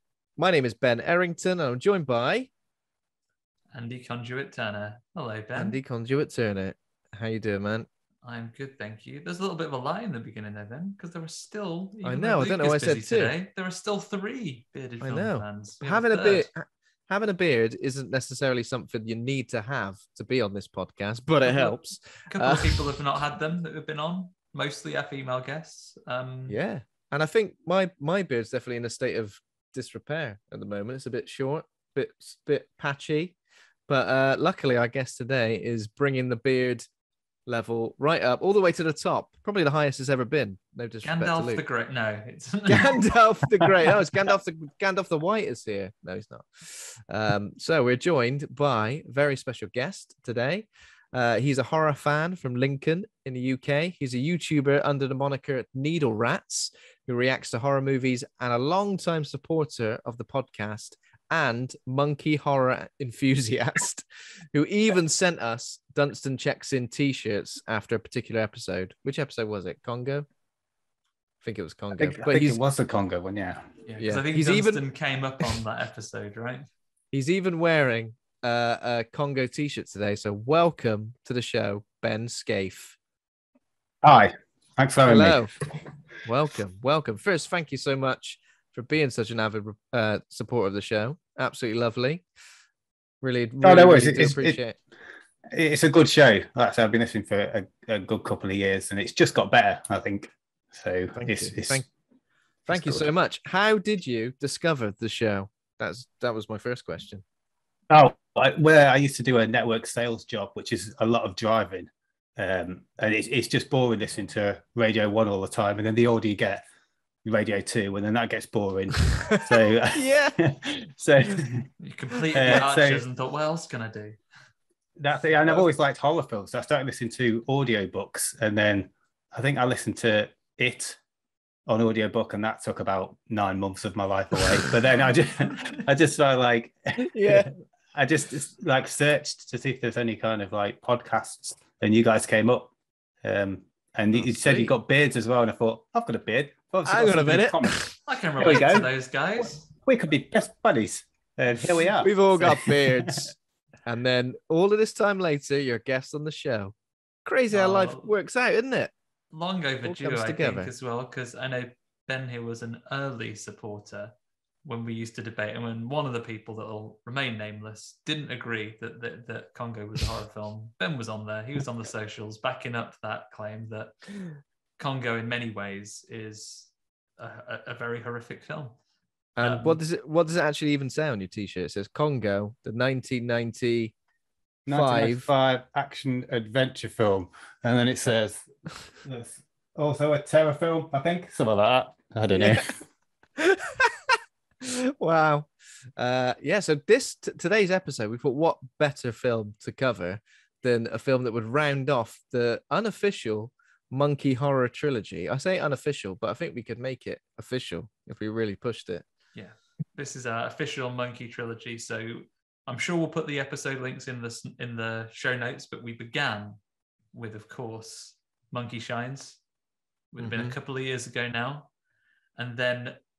My name is Ben Errington, and I'm joined by Andy Conduit Turner. Hello, Ben. Andy Conduit Turner. How you doing, man? I'm good, thank you. There's a little bit of a lie in the beginning there, then, because there are still. I know, I don't know. I said busy two. There are still three bearded I film know. fans. Having a beard, having a beard isn't necessarily something you need to have to be on this podcast, but it helps. A couple of Uh, people have not had them that have been on. Mostly our female guests. Um, Yeah, and I think my my beard's definitely in a state of disrepair at the moment. It's a bit short, bit bit patchy, but uh, luckily, our guest today is bringing the beard level right up, all the way to the top, probably the highest it's ever been. No disrespect to Gandalf the Great. No, it's Gandalf the Great. Oh, it's Gandalf the Gandalf the White is here. No, he's not. Um, so we're joined by a very special guest today. Uh, he's a horror fan from Lincoln in the UK. He's a YouTuber under the moniker Needle Rats, who reacts to horror movies and a long-time supporter of the podcast and monkey horror enthusiast, who even sent us Dunston checks in t-shirts after a particular episode. Which episode was it? Congo. I think it was Congo. I think, I but think it was the Congo one, yeah. Yeah, 'cause Yeah. I think He's Dunston even- came up on that episode, right? He's even wearing uh, a Congo t-shirt today. So welcome to the show, Ben Scaife. Hi, thanks for having me. Hello. welcome. Welcome. First, thank you so much for being such an avid uh, supporter of the show. Absolutely lovely. Really, really, Oh, no really It's- appreciate it. It's a good show. Like I said, I've been listening for a, a good couple of years, and it's just got better, I think. So Thank it's, you. it's Thank, thank you good. so much. How did you discover the show? That's that was my first question. oh, I, where I used to do a network sales job, which is a lot of driving, um, and it's, it's just boring listening to Radio One all the time, and then the older you get, Radio Two, and then that gets boring. So Yeah. so You completed Uh, your so- and thought, what else can I do? That's it. And I've always liked horror films. So I started listening to audiobooks and then I think I listened to it on audiobook and that took about nine months of my life away. but then I just I just started like Yeah. I just, just, like searched to see if there's any kind of like podcasts and you guys came up. Um and you Oh, you said you got beards as well, and I thought, I've got a beard. I've obviously Hang got on a minute. I can we relate to go. those guys. We could be best buddies. And here we are. We've all got beards. and then all of this time later, you're a guest on the show. Crazy how life Oh. works out, isn't it? long overdue, I together. think, as well, because I know Ben here was an early supporter when we used to debate, and when one of the people that will remain nameless didn't agree that, that that Congo was a horror film. Ben was on there; he was on the socials backing up that claim that Congo, in many ways, is a, a, a very horrific film. And Um, what does it what does it actually even say on your t-shirt? It says Congo, the 1990 1995 action adventure film, and then it says there's also a terror film, I think, Some of that. I don't know. wow. Uh yeah, so this t- today's episode, we thought what better film to cover than a film that would round off the unofficial monkey horror trilogy. I say unofficial, but I think we could make it official if we really pushed it. Yeah, this is our official Monkey trilogy. So I'm sure we'll put the episode links in the in the show notes. But we began with, of course, Monkey Shines. Would have been a Mhm. couple of years ago now, and then